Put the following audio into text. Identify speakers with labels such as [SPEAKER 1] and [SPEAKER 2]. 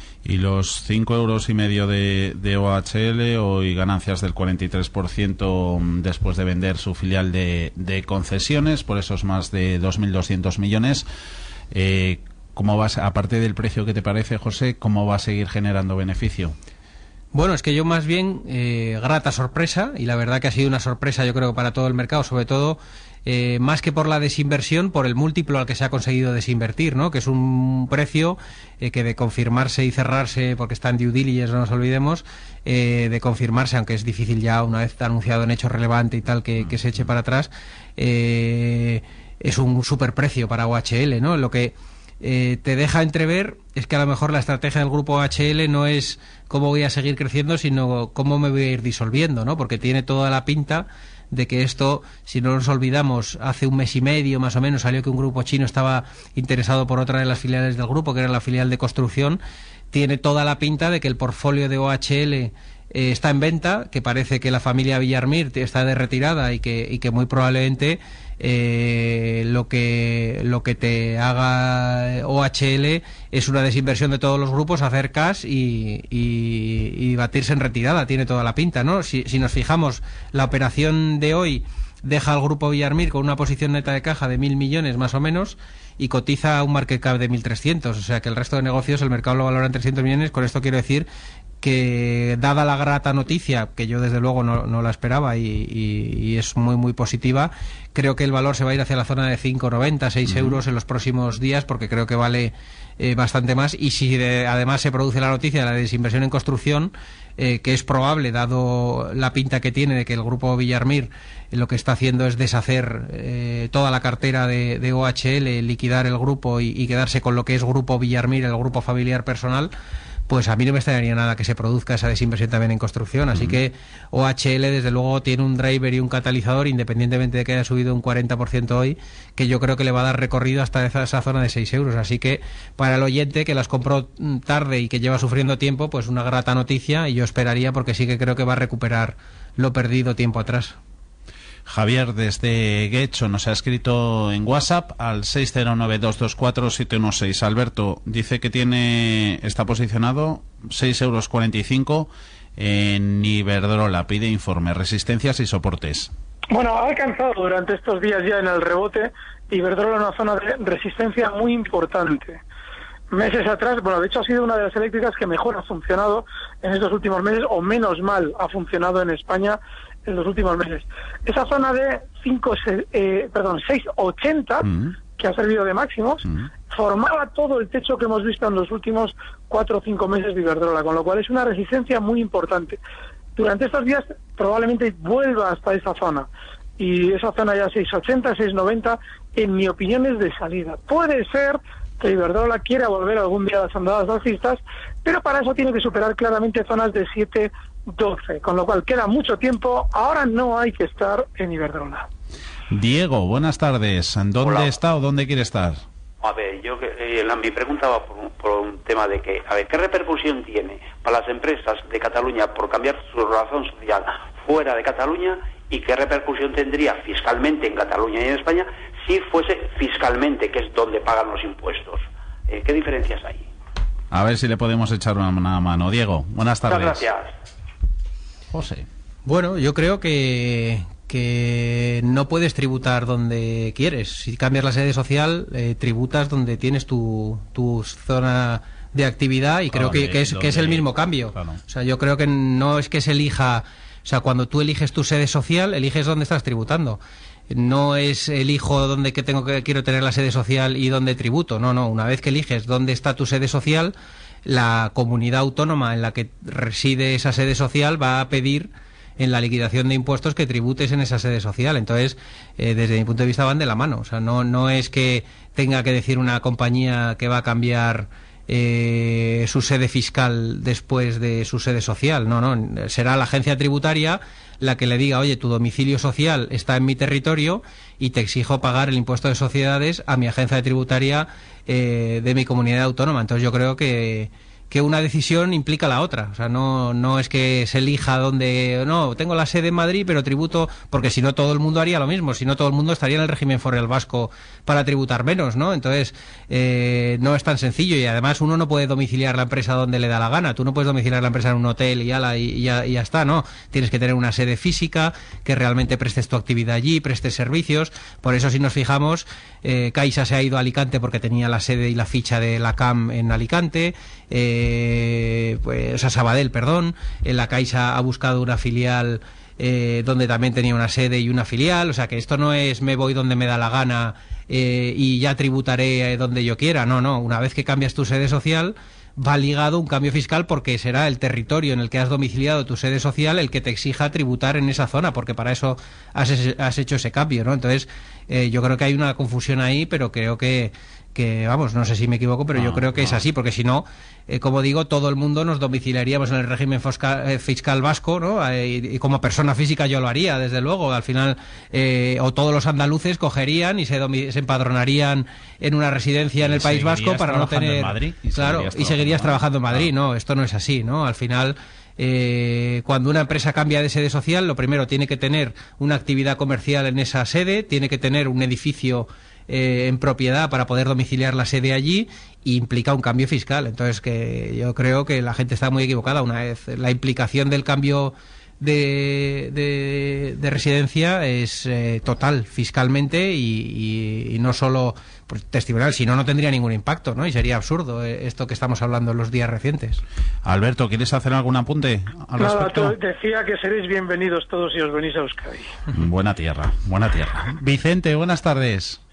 [SPEAKER 1] Y los 5 euros y medio de, OHL, hoy ganancias del 43% después de vender su filial de, de concesiones por esos más de 2.200 millones. Eh, ¿Cómo vas, aparte del precio que te parece, José, cómo va a seguir generando beneficio?
[SPEAKER 2] Bueno, es que yo más bien eh, grata sorpresa y la verdad que ha sido una sorpresa yo creo para todo el mercado, sobre todo eh, más que por la desinversión, por el múltiplo al que se ha conseguido desinvertir, ¿no? Que es un precio eh, que de confirmarse y cerrarse, porque está en due diligence, no nos olvidemos, eh, de confirmarse, aunque es difícil ya una vez anunciado en hecho relevante y tal que, se eche para atrás, es un superprecio para OHL, ¿no? Lo que eh, te deja entrever es que a lo mejor la estrategia del grupo HL no es cómo voy a seguir creciendo, sino cómo me voy a ir disolviendo, ¿no? Porque tiene toda la pinta de que esto, si no nos olvidamos, hace un mes y medio más o menos salió que un grupo chino estaba interesado por otra de las filiales del grupo, que era la filial de construcción, tiene toda la pinta de que el portfolio de OHL eh, está en venta, que parece que la familia Villarmir está de retirada y que, y que muy probablemente eh, lo que lo que te haga OHL es una desinversión de todos los grupos, hacer cash y, y, batirse en retirada, tiene toda la pinta, ¿no? Si, si, nos fijamos, la operación de hoy deja al grupo Villarmir con una posición neta de caja de mil millones más o menos y cotiza un market cap de 1.300, o sea que el resto de negocios el mercado lo valora en 300 millones, con esto quiero decir que dada la grata noticia, que yo desde luego no, no la esperaba y, y, y, es muy muy positiva, creo que el valor se va a ir hacia la zona de 5,90, 6 uh -huh. euros en los próximos días, porque creo que vale eh, bastante más. Y si de, además se produce la noticia de la desinversión en construcción, eh, que es probable, dado la pinta que tiene de que el grupo Villarmir eh, lo que está haciendo es deshacer eh, toda la cartera de, de, OHL, liquidar el grupo y, y quedarse con lo que es grupo Villarmir, el grupo familiar personal, pues a mí no me extrañaría nada que se produzca esa desinversión también en construcción. Así que OHL, desde luego, tiene un driver y un catalizador, independientemente de que haya subido un 40% hoy, que yo creo que le va a dar recorrido hasta esa, esa zona de 6 euros. Así que para el oyente que las compró mm, tarde y que lleva sufriendo tiempo, pues una grata noticia y yo esperaría porque sí que creo que va a recuperar lo perdido tiempo atrás.
[SPEAKER 1] Javier desde Guecho nos ha escrito en WhatsApp al 609224716. Alberto dice que tiene está posicionado 6,45 euros en Iberdrola. Pide informe, resistencias y soportes.
[SPEAKER 3] Bueno, ha alcanzado durante estos días ya en el rebote Iberdrola una zona de resistencia muy importante. Meses atrás, bueno, de hecho ha sido una de las eléctricas que mejor ha funcionado en estos últimos meses, o menos mal ha funcionado en España en los últimos meses. Esa zona de 5, eh, perdón, 6,80, que ha servido de máximos, formaba todo el techo que hemos visto en los últimos 4 o 5 meses de Iberdrola, con lo cual es una resistencia muy importante. Durante estos días probablemente vuelva hasta esa zona. Y esa zona ya 6,80, 6,90, en mi opinión es de salida. Puede ser que Iberdrola quiera volver algún día a las andadas alcistas, pero para eso tiene que superar claramente zonas de 7, 12, con lo cual queda mucho tiempo. Ahora no hay que estar en Iberdrola.
[SPEAKER 1] Diego, buenas tardes. ¿Dónde
[SPEAKER 4] Hola.
[SPEAKER 1] está o dónde quiere estar?
[SPEAKER 4] A ver, yo eh, la, mi pregunta va por un, por un tema de que, a ver, ¿qué repercusión tiene para las empresas de Cataluña por cambiar su razón social fuera de Cataluña y qué repercusión tendría fiscalmente en Cataluña y en España si fuese fiscalmente, que es donde pagan los impuestos? Eh, ¿Qué diferencias hay?
[SPEAKER 1] A ver si le podemos echar una, una mano. Diego, buenas tardes.
[SPEAKER 4] Muchas gracias.
[SPEAKER 1] José.
[SPEAKER 2] Bueno, yo creo que, que no puedes tributar donde quieres. Si cambias la sede social, eh, tributas donde tienes tu, tu zona de actividad y creo que,
[SPEAKER 1] Donde-
[SPEAKER 2] que es, que es el mismo cambio.
[SPEAKER 1] claro.
[SPEAKER 2] O sea, yo creo que no es que se elija... O sea, cuando tú eliges tu sede social, eliges dónde estás tributando. No es elijo dónde que tengo que quiero tener la sede social y dónde tributo. No, no. Una vez que eliges dónde está tu sede social, la comunidad autónoma en la que reside esa sede social va a pedir en la liquidación de impuestos que tributes en esa sede social. Entonces, eh, desde mi punto de vista van de la mano. O sea, no, no es que tenga que decir una compañía que va a cambiar eh, su sede fiscal después de su sede social. No, no. Será la agencia tributaria la que le diga, oye, tu domicilio social está en mi territorio y te exijo pagar el impuesto de sociedades a mi agencia tributaria eh, de mi comunidad autónoma. Entonces yo creo que, que una decisión implica la otra. O sea, no, no es que se elija donde, no, tengo la sede en Madrid, pero tributo, porque si no todo el mundo haría lo mismo, si no todo el mundo estaría en el régimen foral vasco para tributar menos, ¿no? Entonces, eh, no es tan sencillo y además uno no puede domiciliar la empresa donde le da la gana. Tú no puedes domiciliar la empresa en un hotel y, ala, y, y ya, y ya está, ¿no? Tienes que tener una sede física, que realmente prestes tu actividad allí, prestes servicios. Por eso, si nos fijamos, eh, Caixa se ha ido a Alicante porque tenía la sede y la ficha de la CAM en Alicante. Eh, pues, Sabadell, perdón. En la Caixa ha buscado una filial eh, donde también tenía una sede y una filial. O sea, que esto no es me voy donde me da la gana eh, y ya tributaré eh, donde yo quiera. No, no. Una vez que cambias tu sede social, va ligado un cambio fiscal porque será el territorio en el que has domiciliado tu sede social el que te exija tributar en esa zona, porque para eso has, has hecho ese cambio, ¿no? Entonces, eh, yo creo que hay una confusión ahí, pero creo que, que vamos, no sé si me equivoco, pero yo creo que es así, porque si no, eh, como digo, todo el mundo nos domiciliaríamos en el régimen fosca- eh, fiscal vasco, ¿no? Eh, y, y como persona física yo lo haría, desde luego. Al final, eh, o todos los andaluces cogerían y se, se empadronarían en una residencia en el País Vasco para no
[SPEAKER 1] trabajando en
[SPEAKER 2] tener.
[SPEAKER 1] Madrid, y
[SPEAKER 2] claro,
[SPEAKER 1] seguirías
[SPEAKER 2] y seguirías
[SPEAKER 1] trabajando
[SPEAKER 2] trabajando en Madrid, ¿no? Esto no es así, ¿no? Al final. Eh, cuando una empresa cambia de sede social, lo primero tiene que tener una actividad comercial en esa sede, tiene que tener un edificio eh, en propiedad para poder domiciliar la sede allí y implica un cambio fiscal. Entonces, que yo creo que la gente está muy equivocada. Una vez la implicación del cambio de, de- de residencia es eh, total fiscalmente y, y- no solo testimonial, si no, no tendría ningún impacto, ¿no? Y sería absurdo eh, esto que estamos hablando en los días recientes.
[SPEAKER 1] Alberto, ¿quieres hacer algún apunte al
[SPEAKER 3] Nada,
[SPEAKER 1] respecto?
[SPEAKER 3] decía que seréis bienvenidos todos si os venís a Euskadi.
[SPEAKER 1] Buena tierra, buena tierra. Vicente, buenas tardes.